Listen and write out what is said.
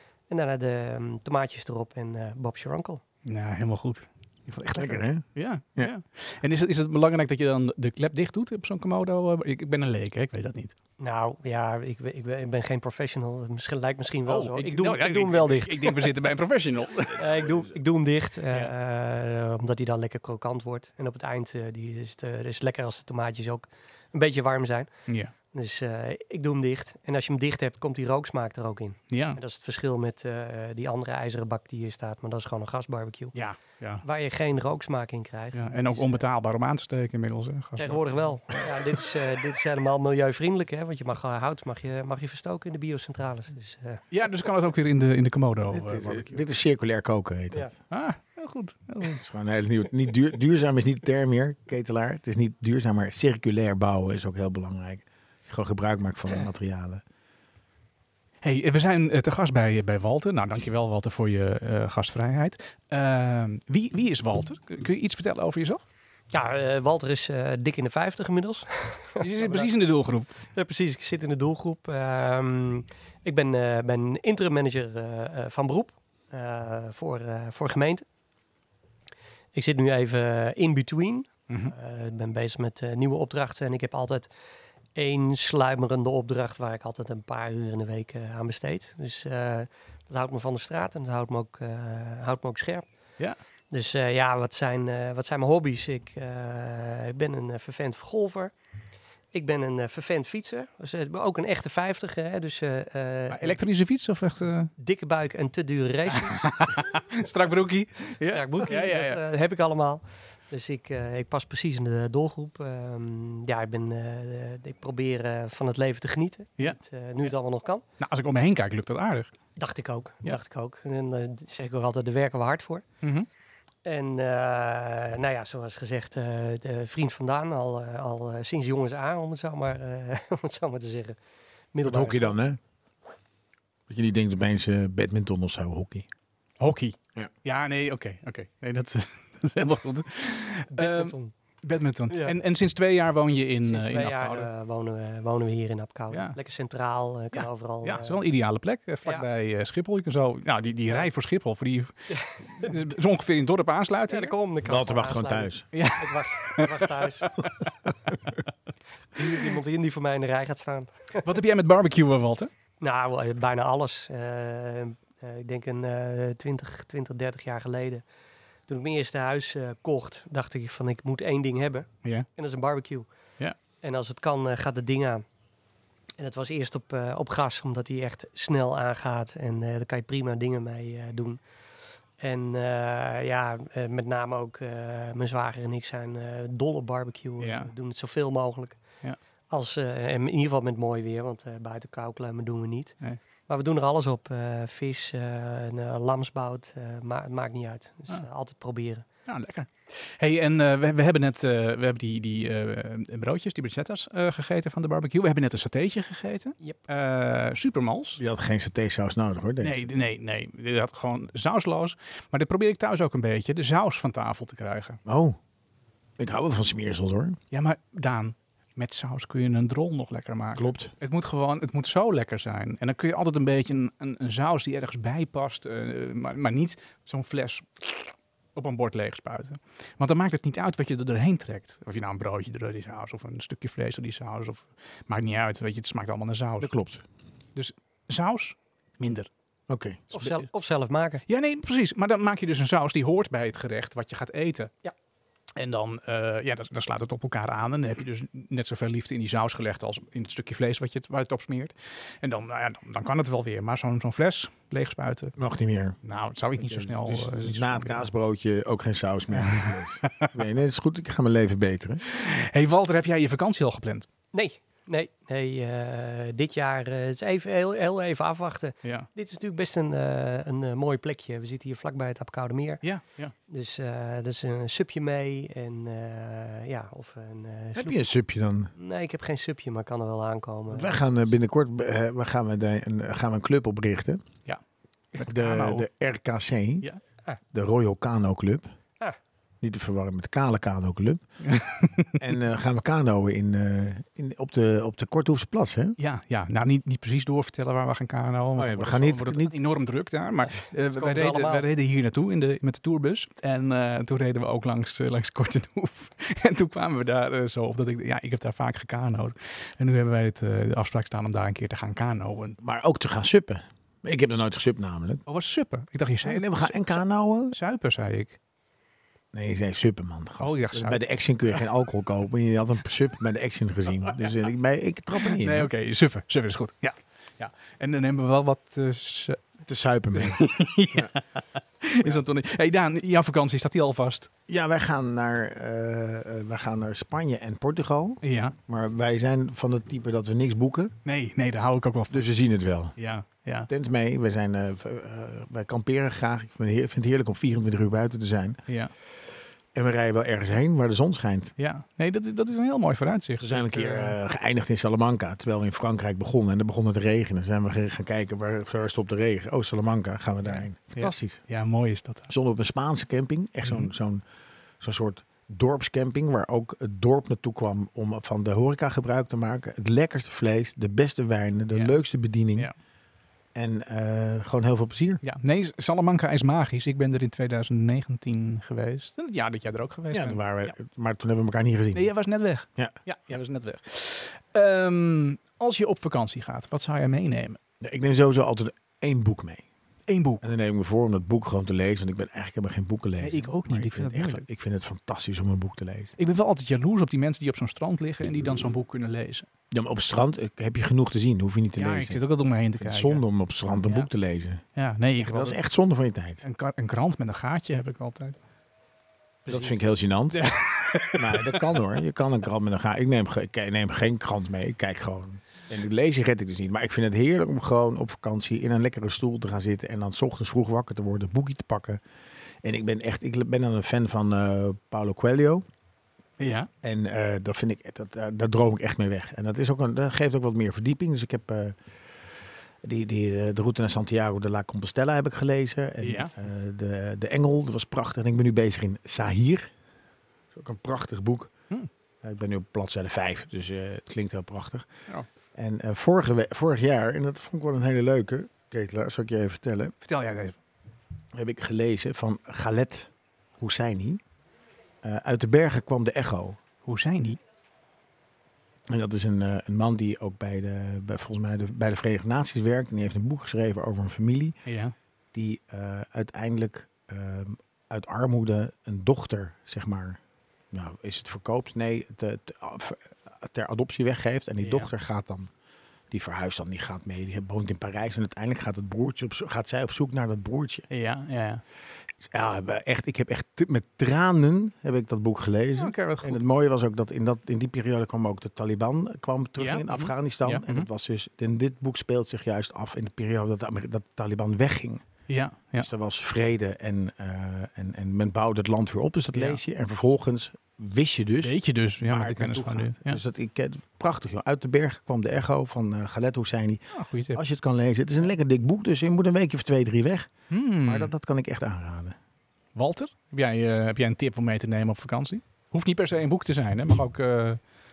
En daarna de ehm, tomaatjes erop en eh, Bob's your uncle. Nou, helemaal goed. Ik vond het echt lekker. Lekker, hè? Ja, ja. Ja. En is het, is het belangrijk dat je dan de klep dicht doet op zo'n komodo? eh, ik, ik ben een leek, hè? ik weet dat niet. Nou ja, ik, ben- ik, ben, ik ben geen professional. Het Misschien, lijkt misschien wel zo. Ik, doe, nou, hem- ja, ik doe hem wel ik- dicht. Ik, denk, we zitten bij een professional. Eh, ik, doe, ik doe hem dicht, eh, eh, omdat hij dan lekker krokant wordt. En op het eind eh, die is het eh, is het lekker als de tomaatjes ook een beetje warm zijn. ja. Dus eh, ik doe hem dicht. En als je hem dicht hebt, komt die rooksmaak er ook in. Ja. En dat is het verschil met eh, die andere ijzeren bak die hier staat. Maar dat is gewoon een gasbarbecue. Ja. ja. Waar je geen rooksmaak in krijgt. ja. Dat En ook is, eh, onbetaalbaar om aan te steken inmiddels. hè, gast. Tegenwoordig wel. Ja, dit, is, eh, dit is helemaal milieuvriendelijk, hè? want je mag eh, hout mag je, mag je verstoken in de biocentrales. Dus, eh, Ja, dus kan het ook weer in de, in de Komodo eh, Dit is- barbecue. Dit is circulair koken, heet Ja. het. Ah, heel goed. Heel goed. Het is gewoon een hele nieuwe... Niet duur, duurzaam is niet de term meer, ketelaar. Het is niet duurzaam, maar circulair bouwen is ook heel belangrijk. Gewoon gebruik maken van de materialen. Hey, eh, we zijn eh, te gast bij, eh, bij Walter. Nou, dankjewel Walter voor je eh, gastvrijheid. Ehm, wie, wie is Walter? Kun kun je iets vertellen over jezelf? Ja, eh, Walter is eh, dik in de 50 inmiddels. Je zit precies in de doelgroep. Ja, precies, ik zit in de doelgroep. Ehm, ik ben, eh, ben interim manager eh, eh, van beroep eh, voor, eh, voor gemeente. Ik zit nu even eh, in between. Mhm. Eh, ik ben bezig met eh, nieuwe opdrachten en ik heb altijd één sluimerende opdracht waar ik altijd een paar uur in de week eh, aan besteed. Dus eh, dat houdt me van de straat en dat houdt me ook, eh, houdt me ook scherp. Ja. Dus eh, ja, wat zijn, eh, wat zijn mijn hobby's? Ik, eh, ik ben een eh, vervent golfer. Ik ben een eh, vervent fietser. Dus, eh, ik ben ook een echte vijftiger. Hè? Dus eh, eh, Maar elektrische fiets of echt eh dikke buik en te dure race. strak broekie? Ja. Sterk boekje. Ja, ja, ja. Dat eh, heb ik allemaal. Dus ik, eh, ik pas precies in de doelgroep. Ehm, ja, ik, ben, eh, ik probeer eh, van het leven te genieten. Ja. Het, eh, nu het allemaal nog kan. Nou, als ik om me heen kijk, lukt dat aardig. Dacht ik ook. Ja. Dacht ik ook. En dan eh, zeg ik ook altijd, daar werken we hard voor. Mhm. En eh, nou ja, zoals gezegd, eh, de vriend vandaan al, eh, al eh, sinds jongens aan, om het zo maar, eh, om het zo maar te zeggen. Dat Middelbaar. hockey dan, hè? Dat je niet denkt opeens eh badminton of zo, hockey. Hockey. Ja. nee, oké. oké. Nee, dat, eh, dat is helemaal goed. Badminton. Badminton. Ja. En, en sinds twee jaar woon je in, Sinds Ehm, eh, twee in jaar Apeldoorn. eh, wonen, we, wonen we hier in Apkoude. Ja. Lekker centraal, eh, kan overal. Ja, eh, het is wel een ideale plek. eh, Vlakbij eh, Schiphol. Je kan zo, nou, die, die rij voor Schiphol. Voor die, Het is- is ongeveer in het dorp ja, aansluiten. daar kom, daar kan Walter ik wacht gewoon aansluiten. thuis. Ik wacht, ik wacht thuis. Hier is iemand in die voor mij in de rij gaat staan. Wat heb jij met barbecue, Walter? Nou, eh, bijna alles. Eh, eh, ik denk een eh 20, 20, 30 jaar geleden. Toen ik mijn eerste huis eh, kocht, dacht ik van ik moet één ding hebben. Ja. En dat is een barbecue. Ja. En als het kan, eh, gaat het ding aan. En het was eerst op, eh, op gas, omdat die echt snel aangaat. En eh daar kan je prima dingen mee eh, doen. En eh, ja, eh, met name ook eh, mijn zwager en ik zijn eh dol op barbecue. Ja. We doen het zoveel mogelijk. Ja. Als, eh, en in ieder geval met mooi weer, want eh, buiten kou klemmen doen we niet. Nee. Maar we doen er alles op. eh, vis, eh, en, eh, lamsbout, eh, ma- het maakt niet uit. Dus Ah. eh, altijd proberen. Ja, lekker. hey, en eh, we, we hebben net eh, we hebben die, die eh, broodjes, die bruschettas eh, gegeten van de barbecue. We hebben net een satéetje gegeten. Yep. Eh, supermals. Die had geen satésaus nodig hoor. Deze. Nee, nee, nee. Dit had gewoon sausloos. Maar dat probeer ik thuis ook een beetje, de saus van tafel te krijgen. Oh, ik hou wel van smeersels hoor. Ja, maar Daan, met saus kun je een drol nog lekker maken. Klopt. Het moet gewoon, het moet zo lekker zijn. En dan kun je altijd een beetje een, een, een saus die ergens bij past, eh, maar, maar niet zo'n fles op een bord leeg spuiten. Want dan maakt het niet uit wat je er doorheen trekt. Of je nou een broodje door die saus of een stukje vlees door die saus. Of, maakt niet uit, weet je, het smaakt allemaal naar saus. Dat klopt. Oké. Saus? Minder. Of, zelf of zelf maken. Ja, nee, precies. Maar dan maak je dus een saus die hoort bij het gerecht wat je gaat eten. Ja. En dan, eh, ja, dan, dan slaat het op elkaar aan. En dan heb je dus net zoveel liefde in die saus gelegd als in het stukje vlees wat je het, waar je het op smeert. En dan, nou ja, dan, dan kan het wel weer. Maar zo'n zo'n fles leegspuiten, Mag niet meer. nou, dat zou ik niet zo snel... Dus, eh, dus niet zo na snel het doen. kaasbroodje ook geen saus meer. nee, nee, het is goed. Ik ga mijn leven beteren. hey Walter, heb jij je vakantie al gepland? Nee, nee, nee. eh, dit jaar eh, het is even, heel, heel even afwachten. Ja. Dit is natuurlijk best een, eh, een eh, mooi plekje. We zitten hier vlakbij het Apkoude Meer. Ja, ja. Dus eh dat is een subje mee. En eh, ja, of een eh, Heb snoep. je een subje dan? Nee, ik heb geen subje, maar kan er wel aankomen. Want wij gaan eh, binnenkort eh, we gaan, we de- een, gaan we een club oprichten. Met De, kano. de RKC. Ja. Ah. De Royal Kano Club. Ah. Niet te verwarren met de Kale Kano Club. en eh, gaan we kanoën in, eh, in, op de, op de Korthoefse Plas, hè? Ja, ja, nou niet, niet precies doorvertellen waar we gaan kanoën. want Oh ja, dan we wordt gaan het- niet- wordt het niet- enorm druk daar. Maar eh, wij, komen ze reden, allemaal. wij reden hier naartoe in de, met de tourbus. En eh, toen reden we ook langs, eh, langs Kortenhoef. en toen kwamen we daar eh, zo op dat ik, ja, ik heb daar vaak gekanood. En nu hebben wij het, eh, de afspraak staan om daar een keer te gaan kanoën. Maar ook te gaan suppen. Ik heb nog nooit gesupt namelijk. Oh, was suppen. Ik dacht, je zei Nee, nee, we gaan en kanoën. zuipen, zei ik. Nee, je zei suppen, man. gast. Dus Oh, je dacht bij de Action kun je geen alcohol kopen. Je had een sup bij de Action gezien. Dus eh, ik, bij, ik trap er niet in. Nee, hè. oké, suppen. Suppen is goed, ja. ja. En dan hebben we wel wat... eh, su- Te suipen mee. is dat dan niet? hey Daan, jouw vakantie, staat die alvast? Ja, wij gaan, naar, eh, eh, wij gaan naar Spanje en Portugal. Ja. Maar wij zijn van het type dat we niks boeken. Nee, nee, daar hou ik ook wel van. Dus we zien het wel. Ja, ja. Tent mee. Wij, zijn, eh, v- eh, wij kamperen graag. Ik vind het heer- vind het heerlijk om 24 uur buiten te zijn. Ja, En we rijden wel ergens heen waar de zon schijnt. ja. Nee, dat is, dat is een heel mooi vooruitzicht. We zijn een keer Eh, eh, geëindigd in Salamanca, terwijl we in Frankrijk begonnen. En dan begon het te regenen. Zijn we ge- gaan kijken, waar, waar stopt de regen? Oh, Salamanca, gaan we daarheen. Fantastisch. ja, mooi is dat. We Stonden op een Spaanse camping. Echt zo'n Mhm. zo'n zo'n soort dorpscamping, waar ook het dorp naartoe kwam om van de horeca gebruik te maken. Het lekkerste vlees, de beste wijnen, de Ja. leukste bediening. Ja. En eh, gewoon heel veel plezier. Ja, nee, Salamanca is magisch. Ik ben er in 2019 geweest. Het jaar dat jij er ook geweest Ja, bent. toen waren we, maar toen hebben we elkaar niet gezien. Nee, jij was net weg. Ja. ja jij was net weg. Ehm, als je op vakantie gaat, wat zou jij meenemen? Nee, Ik neem sowieso altijd één boek mee. Eén boek. En dan neem ik me voor om dat boek gewoon te lezen. Want ik ben eigenlijk helemaal geen boeken lezen. Nee, ik ook niet. Maar Ik vind dat het echt- moeilijk. ik vind het fantastisch om een boek te lezen. Ik ben wel altijd jaloers op die mensen die op zo'n strand liggen en die dan zo'n boek kunnen lezen. Ja, maar op het strand eh, heb je genoeg te zien. Dan hoef je niet te ja, ik lezen. zit ook altijd om me heen te het kijken. is zonde om op het strand een Ja. boek te lezen. Ja, nee, ik dat was is echt zonde van je tijd. een, kar- een krant met een gaatje heb ik altijd. Dat vind ik heel gênant. Ja. Maar dat kan hoor. Je kan een krant met een ga. Ik neem, ge- ik neem geen krant mee. Ik kijk gewoon. En het lezen red ik dus niet. Maar ik vind het heerlijk om gewoon op vakantie in een lekkere stoel te gaan zitten. En dan 's ochtends vroeg wakker te worden. Een boekje te pakken. En ik ben echt, ik ben dan een fan van eh Paulo Coelho. Ja. En eh, dat vind ik, dat, daar- daar droom ik echt mee weg. En dat, is ook een, dat geeft ook wat meer verdieping. Dus ik heb eh, die, die, eh, de route naar Santiago de la Compostela heb ik gelezen. En Ja. eh, de, de Engel, dat was prachtig. En ik ben nu bezig in Sahir. Dat is ook een prachtig boek. Hm. Eh, ik ben nu op bladzijde 5, dus eh, het klinkt heel prachtig. Ja. En eh, vorige we- vorig jaar, en dat vond ik wel een hele leuke, Ketelaar, zal ik je even vertellen. Vertel jij eh, even. Heb ik gelezen van Galet Hosseini. Eh, uit de bergen kwam de echo. Hoe zijn die? En dat is een, eh, een man die ook bij de, bij, volgens mij de, bij de Verenigde Naties werkt. En die heeft een boek geschreven over een familie Ja. die eh, uiteindelijk ehm, uit armoede een dochter, zeg maar, nou is het verkoopt? Nee, te- te- af- ter adoptie weggeeft. En die Ja. dochter gaat dan, die verhuist dan, die gaat mee, die woont in Parijs. En uiteindelijk gaat, het broertje op, zo- gaat zij op zoek naar dat broertje. Ja, ja. Ja, we- echt, ik heb echt te- met tranen heb ik dat boek gelezen. Oké, wat goed. En het mooie was ook dat in, dat in die periode kwam ook de Taliban kwam terug Ja, in mhm. Afghanistan. Ja, En mhm. dat was dus, in dit boek speelt zich juist af in de periode dat, de Amer- dat de Taliban wegging. Ja, ja. Dus er was vrede en, eh, en, en men bouwde het land weer op. Dus dat Ja. lees je. En vervolgens wist je dus Weet je dus. Ja, maar waar ik het ken het naartoe gewoon gaat. nu. Ja. Dus dat, ik, ken- prachtig. Joh. Uit de bergen kwam de echo van eh Galet Hosseini. Ah, goeie tip. Als je het kan lezen. Het is een lekker dik boek, dus je moet een weekje of twee, drie weg. Hmm. Maar dat, dat kan ik echt aanraden. Walter, heb jij, eh, heb jij een tip om mee te nemen op vakantie? Hoeft niet per se een boek te zijn, hè? Mag ook... eh,